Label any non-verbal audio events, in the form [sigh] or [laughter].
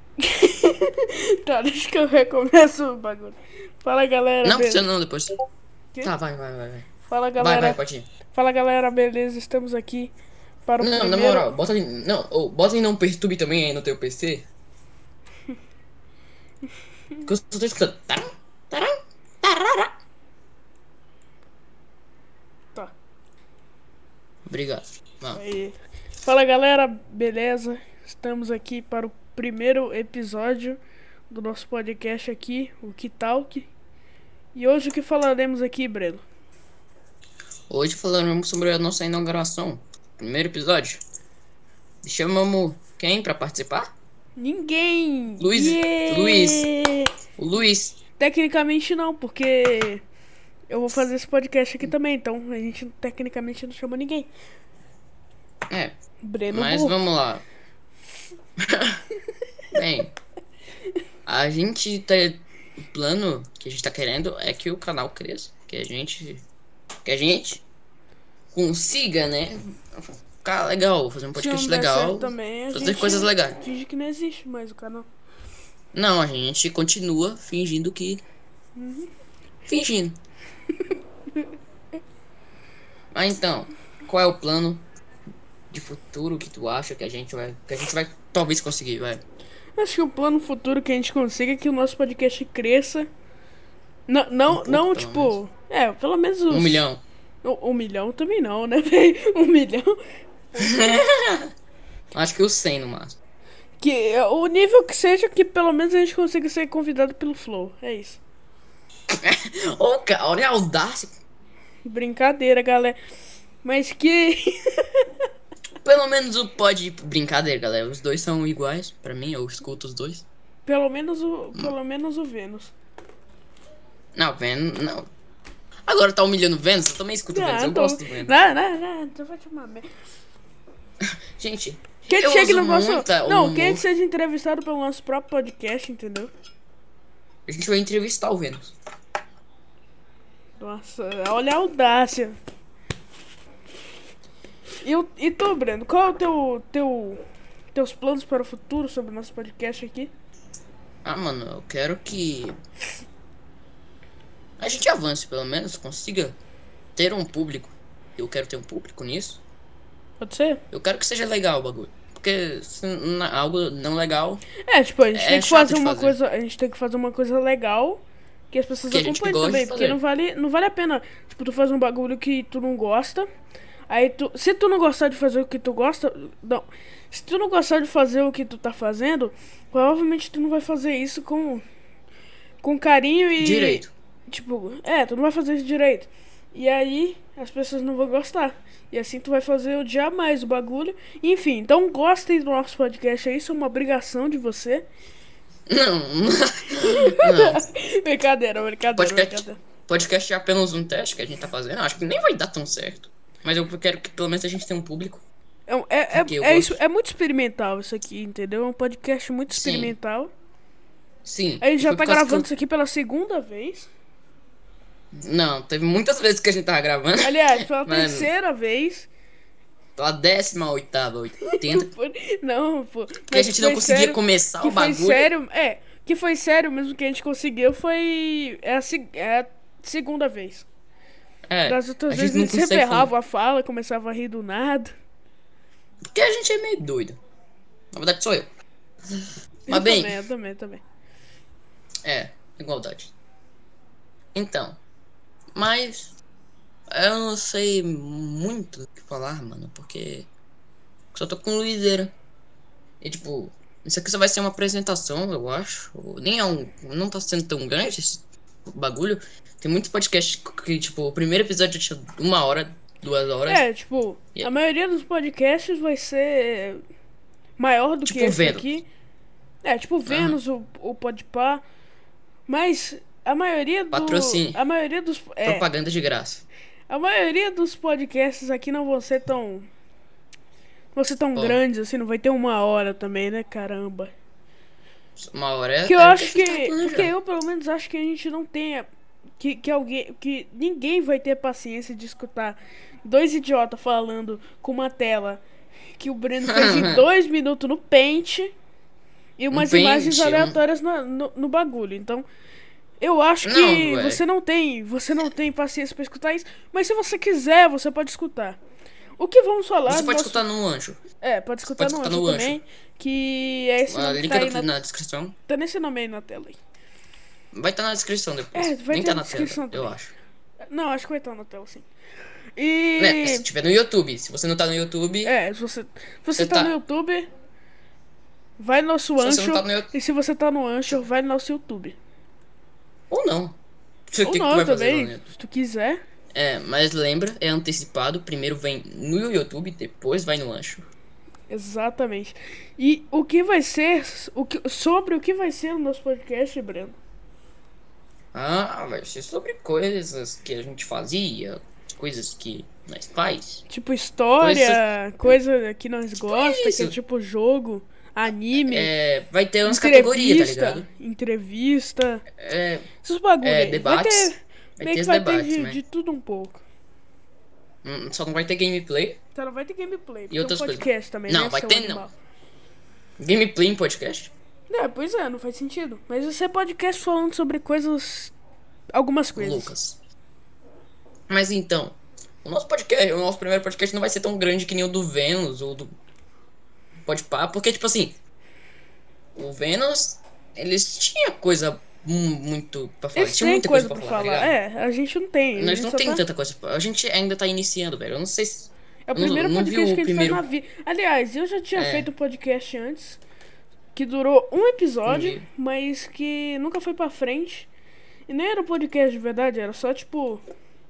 Tá, deixa que eu recomeço o bagulho. Fala galera. Não, be- precisa não, depois. Quê? Tá, vai, vai, vai. vai. Fala Vai, galera. vai, pode ir. Fala galera, beleza? Estamos aqui para o Não, primeiro. na moral, bota ali. Não, ou bota em não perturbe também aí no teu [laughs] PC. Que eu só tô escutando. Taram, taram, tarará. Tá. Obrigado. Vamos. Aí. Fala galera, beleza? Estamos aqui para o primeiro episódio do nosso podcast aqui, o Que Talk. E hoje o que falaremos aqui, Breno? Hoje falaremos sobre a nossa inauguração. Primeiro episódio. Chamamos quem pra participar? Ninguém! Luiz- Yeah! Luiz. O Luiz. Tecnicamente não, porque eu vou fazer esse podcast aqui também, então a gente tecnicamente não chama ninguém. É, Breno Mas burro. vamos [laughs] lá. Bem, a gente tá. O plano que a gente tá querendo é que o canal cresça. Que a gente. Que a gente consiga, né? Ficar legal, fazer um Se não podcast der legal. certo também, a fazer gente coisas legais. Finge que não existe mais o canal. Não, a gente continua fingindo que. Fingindo. Mas então, qual é o plano de futuro que tu acha que a gente vai. Que a gente vai talvez conseguir, vai? Acho que o plano futuro que a gente consiga é que o nosso podcast cresça. Não, não, pouco, não pelo tipo. É, pelo menos uns- Um milhão. Um, um milhão também não, né, [laughs] velho? Um milhão. Acho que o 100 no máximo. [laughs] Que é o nível que seja, que pelo menos a gente consiga ser convidado pelo Flow. É isso. Ô, cara, olha a audácia. Brincadeira, galera. Mas que. [laughs] Pelo menos o pode. Brincadeira, galera. Os dois são iguais. Pra mim, eu escuto os dois. pelo menos o. Pelo menos o Vênus. Não, Vênus, não. Agora tá humilhando o Vênus? Eu também escuto o Vênus. Eu Ah, tô- gosto do Vênus. Não, não, não. Então vai te uma merda. Gente, Quem eu chega uso no nosso. muita Não, humor. quem seja entrevistado pelo nosso próprio podcast, entendeu? a gente vai entrevistar o Vênus. Nossa, olha a audácia. E, o- e tu, Breno, qual é o teu, teu, teus planos para o futuro sobre o nosso podcast aqui? Ah, mano, eu quero que. A gente avance, pelo menos. Consiga ter um público. Eu quero ter um público nisso. Pode ser? Eu quero que seja legal o bagulho. Porque se n- algo não legal, É, tipo, a gente É tem que chato fazer de uma fazer. coisa. A gente tem que fazer uma coisa legal que as pessoas Que a gente acompanhem gosta de também. Porque fazer. não vale, não vale a pena, tipo, tu faz um bagulho que tu não gosta. Aí tu. Se tu não gostar de fazer o que tu gosta. Não. Se tu não gostar de fazer o que tu tá fazendo, provavelmente tu não vai fazer isso com. Com carinho e. direito. [laughs] Tipo, é, tu não vai fazer isso direito. E aí as pessoas não vão gostar. E assim tu vai fazer odiar mais o bagulho. Enfim, então gostem do nosso podcast aí, isso é uma obrigação de você. Não, [laughs] não. [laughs] brincadeira, brincadeira, Podcast, brincadeira. podcast é apenas um teste que a gente tá fazendo. Acho que nem vai dar tão certo. Mas eu quero que pelo menos a gente tenha um público. É, um- é, é, Ok, eu é gosto. isso, é muito experimental isso aqui, entendeu? É um podcast muito Sim. experimental. Sim. A gente já foi tá por causa que gravando isso aqui pela segunda vez. eu- Não, teve muitas vezes que a gente tava gravando. Aliás, pela Mano. terceira vez. A décima, oitava, oitenta. [laughs] Foi- Não, pô. Porque a gente não conseguia começar que o bagulho. foi sério, é, que foi sério mesmo que a gente conseguiu foi é a, seg- é a segunda vez. É, Das outras a gente vezes não a gente sempre consegue fazer. errava a fala, começava a rir do nada. Porque a gente é meio doido. Na verdade sou eu. Mas eu bem, também, eu também, eu também. é, igualdade. Então, mas eu não sei muito o que falar, mano, porque só tô com o Luizeira. E tipo, isso aqui só vai ser uma apresentação, eu acho. Ou Nem é um. Não tá sendo tão grande esse bagulho. Tem muitos podcasts que, tipo, o primeiro episódio tinha uma hora, duas horas. É, tipo, a Yeah. maioria dos podcasts vai ser maior do que Tipo esse Vênus. aqui. É, tipo Vênus, o, o Podpah. Mas a maioria do Patrocínio. a maioria dos é, Propaganda de graça. A maioria dos podcasts aqui não vão ser tão. Não vão ser tão Bom. grandes assim, não vai ter uma hora também, né? Caramba. Uma hora é. Que eu é acho que. tá planejado. Porque eu, pelo menos, acho que a gente não tenha. Que, que alguém. Que ninguém vai ter paciência de escutar dois [laughs] idiotas falando com uma tela que o Breno fez em dois minutos no pente. e umas pente, imagens um- aleatórias na- no, no bagulho. Então, eu acho que Não, véi. você não tem, você não tem paciência pra escutar isso, mas se você quiser, você pode escutar. O que vamos falar? Você do pode nosso- escutar no anjo. É, pode escutar pode no escutar anjo no Anjo. também, que é esse O nome que link tá, aí tá na, na descrição. tá nesse nome aí na tela aí. Vai estar na descrição depois. É, vai Nem ter tá na na descrição tela, eu também. acho. Não, acho que vai estar na tela sim. E Né, se tiver no YouTube. Se você não tá no YouTube, É, se você, se você Você tá, tá- no YouTube, vai no nosso Se você Anchor. não tá no Yo- E se você tá no Anchor, vai no nosso YouTube. ou não. Você Ou que- que não vai fazer também, lá dentro? se tu quiser. É, mas lembra, é antecipado. Primeiro vem no YouTube, depois vai no anjo. Exatamente. E o que vai ser. O que, sobre o que vai ser o nosso podcast, Breno? Ah, vai ser sobre coisas que a gente fazia, coisas que nós faz. Tipo, história, coisa que nós gostamos, que é isso. tipo jogo, anime, É, vai ter umas categorias, tá entrevista, ligado? entrevista, É, esses bagulho é aí. debates. Vai ter, Vai meio ter que os vai ter debates, de, né? de tudo um pouco. Hum, Só não vai ter gameplay. Então não vai ter gameplay, porque outras é um coisas. podcast também, Não, né, vai seu ter não. animal. Gameplay em podcast? É, pois é, não faz sentido. Mas você é podcast falando sobre coisas. Algumas coisas. Lucas. Mas então, o nosso podcast, o nosso primeiro podcast não vai ser tão grande que nem o do Vênus ou do Pode Pá, porque tipo assim, o Vênus, eles tinha coisa mu- muito pra falar, Eles tinha têm muita coisa coisa, pra pra falar. ligado? É, a gente não tem. a Nós gente não só tem tá- tanta coisa. pra- A gente ainda tá iniciando, velho. Eu não sei se. É o eu não- primeiro eu não vi podcast o que a gente primeiro. faz na vida. Aliás, eu já tinha É. feito um podcast antes, que durou um episódio, Entendi. mas que nunca foi pra frente. E nem era um podcast de verdade, era só tipo.